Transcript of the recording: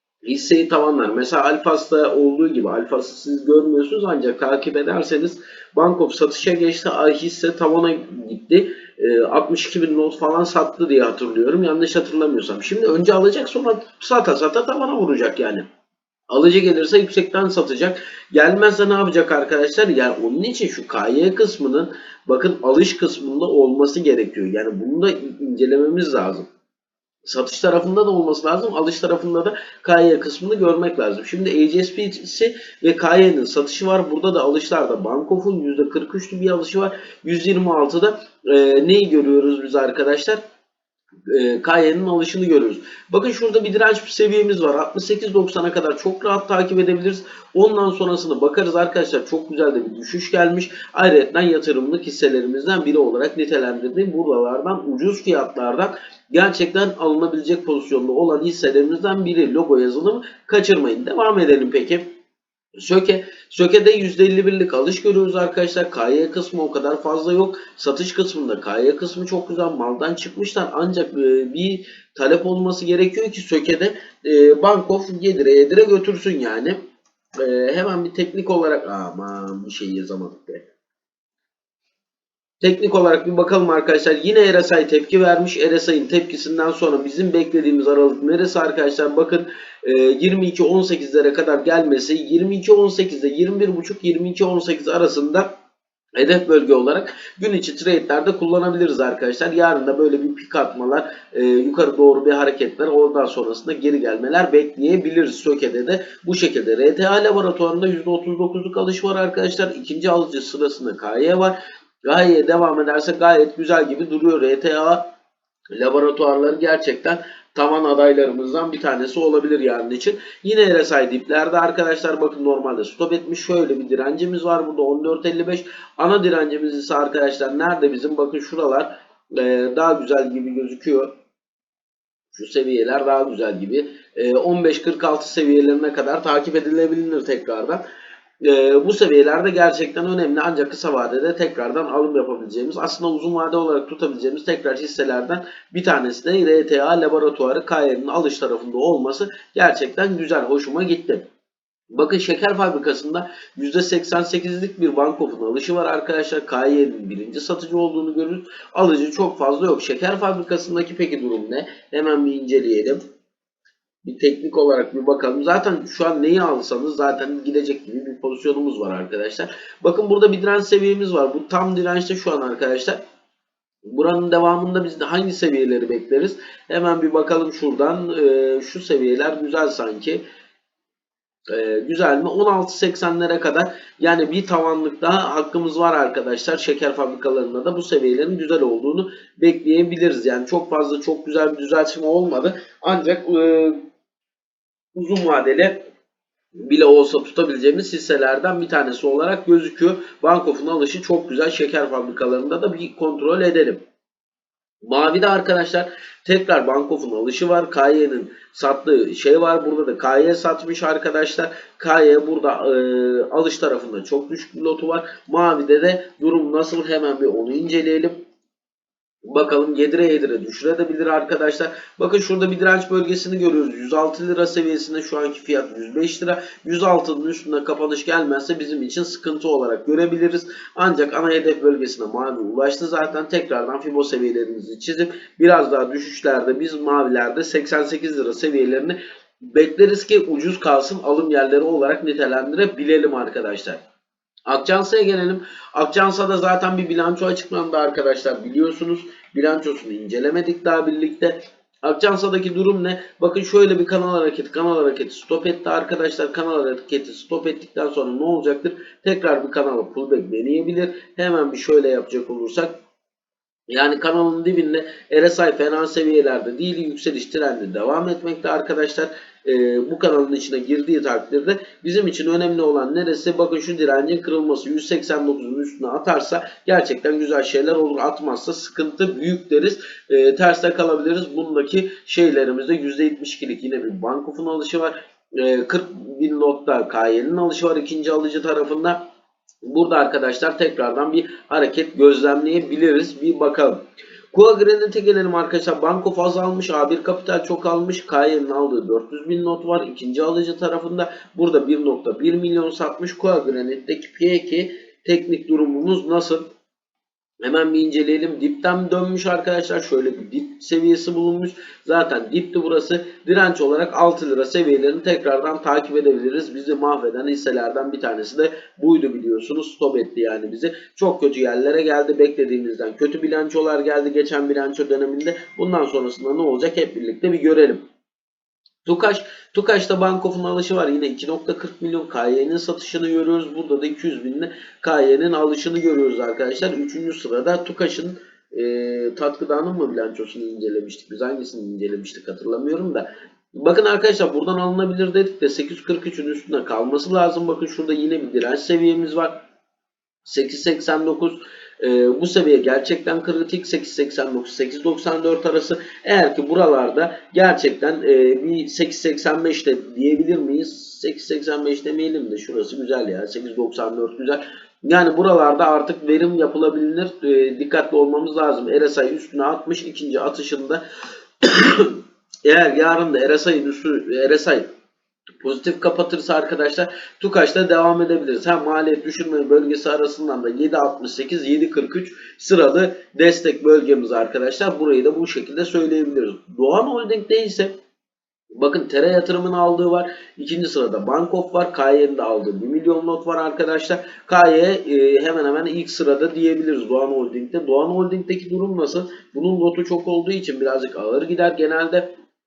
hisseyi tavanlar. Mesela Alfas'ta olduğu gibi Alfas'ı siz görmüyorsunuz ancak takip ederseniz Bankof satışa geçti. Hisse tavana gitti. E, 62 bin not falan sattı diye hatırlıyorum. Yanlış hatırlamıyorsam. Şimdi önce alacak sonra sata sata tavana vuracak yani. Alıcı gelirse yüksekten satacak. Gelmezse ne yapacak arkadaşlar? Yani onun için şu KY kısmının bakın alış kısmında olması gerekiyor. Yani bunu da incelememiz lazım. Satış tarafında da olması lazım. Alış tarafında da KY kısmını görmek lazım. Şimdi HSBC ve KY'nin satışı var. Burada da alışlarda Bankof'un %43'lü bir alışı var. 126'da e, neyi görüyoruz biz arkadaşlar? E, Kaye'nin alışını görüyoruz. Bakın şurada bir direnç seviyemiz var. 68.90'a kadar çok rahat takip edebiliriz. Ondan sonrasına bakarız arkadaşlar. Çok güzel de bir düşüş gelmiş. Ayrıca yatırımlık hisselerimizden biri olarak nitelendirdiğim buralardan ucuz fiyatlardan gerçekten alınabilecek pozisyonda olan hisselerimizden biri. Logo yazılımı kaçırmayın. Devam edelim peki. Söke, Söke'de %51'lik alış görüyoruz arkadaşlar. KY kısmı o kadar fazla yok. Satış kısmında KY kısmı çok güzel. Maldan çıkmışlar. Ancak e, bir talep olması gerekiyor ki Söke'de e, Bankof yedire yedire götürsün yani. E, hemen bir teknik olarak aman bir şey yazamadık be. Teknik olarak bir bakalım arkadaşlar. Yine RSI tepki vermiş. RSI'nin tepkisinden sonra bizim beklediğimiz aralık neresi arkadaşlar? Bakın e, 22-18'lere kadar gelmesi 22-18'de 21.5-22-18 arasında hedef bölge olarak gün içi trade'lerde kullanabiliriz arkadaşlar. Yarın da böyle bir pik atmalar, e, yukarı doğru bir hareketler, oradan sonrasında geri gelmeler bekleyebiliriz. Söke'de de bu şekilde. RTA laboratuvarında %39'luk alış var arkadaşlar. İkinci alıcı sırasında KY var. Gayet devam ederse gayet güzel gibi duruyor. RTA laboratuvarları gerçekten tavan adaylarımızdan bir tanesi olabilir yarın için. Yine RSI diplerde arkadaşlar bakın normalde stop etmiş. Şöyle bir direncimiz var burada 14.55. Ana direncimiz ise arkadaşlar nerede bizim? Bakın şuralar e, daha güzel gibi gözüküyor. Şu seviyeler daha güzel gibi. E, 15.46 seviyelerine kadar takip edilebilir tekrardan. E, bu seviyelerde gerçekten önemli ancak kısa vadede tekrardan alım yapabileceğimiz aslında uzun vade olarak tutabileceğimiz tekrar hisselerden bir tanesi de RTA laboratuvarı KY'nin alış tarafında olması gerçekten güzel hoşuma gitti. Bakın şeker fabrikasında %88'lik bir Bankof'un alışı var arkadaşlar. KY'nin birinci satıcı olduğunu görürüz. Alıcı çok fazla yok. Şeker fabrikasındaki peki durum ne? Hemen bir inceleyelim bir teknik olarak bir bakalım. Zaten şu an neyi alsanız zaten gidecek gibi bir pozisyonumuz var arkadaşlar. Bakın burada bir direnç seviyemiz var. Bu tam dirençte şu an arkadaşlar. Buranın devamında biz de hangi seviyeleri bekleriz? Hemen bir bakalım şuradan. Ee, şu seviyeler güzel sanki. Ee, güzel mi? 16.80'lere kadar yani bir tavanlık daha hakkımız var arkadaşlar. Şeker fabrikalarında da bu seviyelerin güzel olduğunu bekleyebiliriz. Yani çok fazla çok güzel bir düzeltme olmadı. Ancak e, uzun vadeli bile olsa tutabileceğimiz hisselerden bir tanesi olarak gözüküyor. Bankof'un alışı çok güzel. Şeker fabrikalarında da bir kontrol edelim. Mavi'de arkadaşlar tekrar Bankof'un alışı var. KY'nin sattığı şey var. Burada da KY satmış arkadaşlar. KY burada e, alış tarafında çok düşük bir lotu var. Mavi'de de durum nasıl hemen bir onu inceleyelim. Bakalım yedire yedire düşürebilir arkadaşlar. Bakın şurada bir direnç bölgesini görüyoruz. 106 lira seviyesinde şu anki fiyat 105 lira. 106'nın üstünde kapanış gelmezse bizim için sıkıntı olarak görebiliriz. Ancak ana hedef bölgesine mavi ulaştı. Zaten tekrardan Fibo seviyelerimizi çizip biraz daha düşüşlerde biz mavilerde 88 lira seviyelerini bekleriz ki ucuz kalsın alım yerleri olarak nitelendirebilelim arkadaşlar. Akçansa'ya gelelim. Akçansa'da zaten bir bilanço açıklandı arkadaşlar biliyorsunuz. Bilançosunu incelemedik daha birlikte. Akçansa'daki durum ne? Bakın şöyle bir kanal hareketi, kanal hareketi stop etti arkadaşlar. Kanal hareketi stop ettikten sonra ne olacaktır? Tekrar bir kanala pullback deneyebilir. Hemen bir şöyle yapacak olursak yani kanalın dibinde RSI fena seviyelerde değil yükseliş trendi devam etmekte arkadaşlar. Ee, bu kanalın içine girdiği takdirde bizim için önemli olan neresi? Bakın şu direncin kırılması 189'un üstüne atarsa gerçekten güzel şeyler olur. Atmazsa sıkıntı büyük deriz. Ee, terste kalabiliriz. Bundaki şeylerimizde %72'lik yine bir bankofun alışı var. e, 40 bin lotta KY'nin alışı var ikinci alıcı tarafında. Burada arkadaşlar tekrardan bir hareket gözlemleyebiliriz. Bir bakalım. Kua Granite'e gelelim arkadaşlar. Banko fazla almış. A1 Kapital çok almış. KY'nin aldığı 400 bin not var. ikinci alıcı tarafında. Burada 1.1 milyon satmış. Kua Granite'deki P2 teknik durumumuz nasıl? Hemen bir inceleyelim. Dipten dönmüş arkadaşlar. Şöyle bir dip seviyesi bulunmuş. Zaten dipti burası. Direnç olarak 6 lira seviyelerini tekrardan takip edebiliriz. Bizi mahveden hisselerden bir tanesi de buydu biliyorsunuz. Stop etti yani bizi. Çok kötü yerlere geldi. Beklediğimizden kötü bilançolar geldi geçen bilanço döneminde. Bundan sonrasında ne olacak hep birlikte bir görelim. Tukaş, Tukaş'ta Bankof'un alışı var. Yine 2.40 milyon KY'nin satışını görüyoruz. Burada da 200 binli KY'nin alışını görüyoruz arkadaşlar. Üçüncü sırada Tukaş'ın e, Tatgıda'nın mı bilançosunu incelemiştik? Biz hangisini incelemiştik hatırlamıyorum da. Bakın arkadaşlar buradan alınabilir dedik de 8.43'ün üstünde kalması lazım. Bakın şurada yine bir direnç seviyemiz var. 8.89 e, bu seviye gerçekten kritik. 8.89-8.94 arası. Eğer ki buralarda gerçekten e, bir 8.85 de diyebilir miyiz? 8.85 demeyelim de şurası güzel ya 8.94 güzel. Yani buralarda artık verim yapılabilir. E, dikkatli olmamız lazım. RSI üstüne 60 ikinci atışında eğer yarın da RSI'nin üstü RSI Pozitif kapatırsa arkadaşlar Tukaş'ta devam edebiliriz. Hem maliyet düşürme bölgesi arasından da 7.68 7.43 sıralı destek bölgemiz arkadaşlar. Burayı da bu şekilde söyleyebiliriz. Doğan Holding'de ise Bakın Tere yatırımın aldığı var. İkinci sırada Bankof var. KY'nin de aldığı 1 milyon not var arkadaşlar. KY e, hemen hemen ilk sırada diyebiliriz Doğan Holding'de. Doğan Holding'deki durum nasıl? Bunun notu çok olduğu için birazcık ağır gider. Genelde